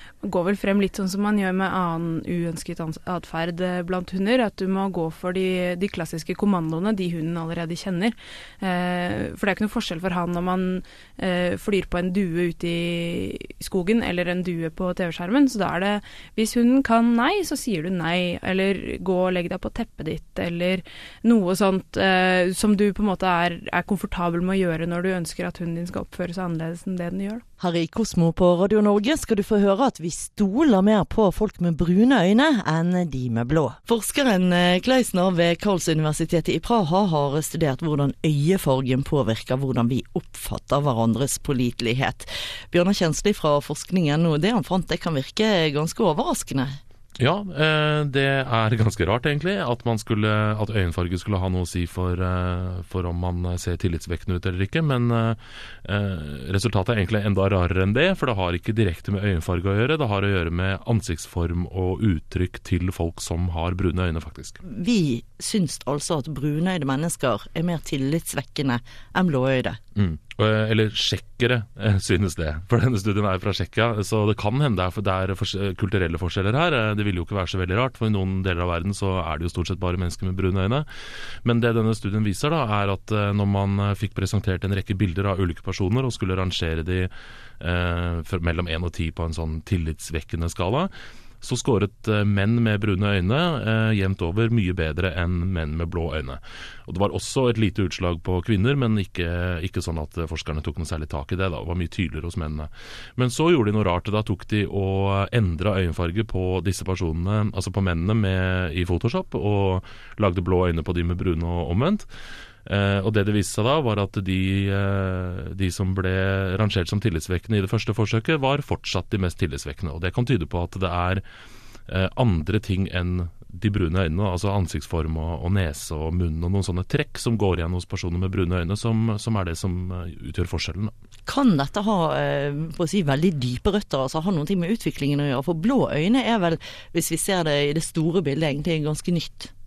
Man går vel frem litt sånn som man gjør med annen uønsket atferd blant hunder. At du må gå for de, de klassiske kommandoene, de hunden allerede kjenner. Eh, for det er ikke noe forskjell for han om han eh, flyr på en due ute i skogen eller en due på TV-skjermen. Så da er det Hvis hunden kan nei, så sier du nei. Eller gå og legg deg på teppet ditt, eller noe sånt eh, som du på en måte er, er komfortabel med å gjøre når du ønsker at hunden din skal oppføre seg annerledes enn det den gjør. Her i Kosmo på Radio Norge skal du få høre at vi stoler mer på folk med brune øyne enn de med blå. Forskeren Kleisner ved Karls-universitetet i Praha har studert hvordan øyefargen påvirker hvordan vi oppfatter hverandres pålitelighet. Bjørnar Kjensli fra forskningen, og det han fant det kan virke ganske overraskende. Ja, det er ganske rart egentlig at, skulle, at øyenfarge skulle ha noe å si for, for, om man ser tillitsvekkende ut eller ikke. Men resultatet er egentlig enda rarere enn det, for det har ikke direkte med øyenfarge å gjøre. Det har å gjøre med ansiktsform og uttrykk til folk som har brune øyne, faktisk. Vi syns altså at brunøyde mennesker er mer tillitsvekkende enn blåøyde. Mm. Eller tsjekkere synes det, for denne studien er fra Tsjekkia. Så det kan hende det er, kulturelle forskjeller her. Det ville jo ikke være så veldig rart, for i noen deler av verden så er det jo stort sett bare mennesker med brune øyne. Men det denne studien viser, da, er at når man fikk presentert en rekke bilder av ulike personer og skulle rangere de eh, mellom én og ti på en sånn tillitsvekkende skala, så skåret menn med brune øyne eh, jevnt over mye bedre enn menn med blå øyne. Og Det var også et lite utslag på kvinner, men ikke, ikke sånn at forskerne tok noe særlig tak i det. da, Det var mye tydeligere hos mennene. Men så gjorde de noe rart. Da tok de og endra øyenfarge på disse personene, altså på mennene med, i Photoshop, og lagde blå øyne på de med brune og omvendt. Eh, og det det viste seg da, var at de, eh, de, som ble rangert som tillitsvekkende i det første forsøket, var fortsatt de mest tillitsvekkende. Og det kan tyde på at det er eh, andre ting enn de brune øynene, altså ansiktsform og, og, nese og munn og noen sånne trekk som går igjen hos personer med brune øyne, som, som er det som utgjør forskjellen. Kan dette ha si, veldig dype røtter, altså ha noe med utviklingen å gjøre? For blå øyne er vel, hvis vi ser det i det store bildet, egentlig ganske nytt?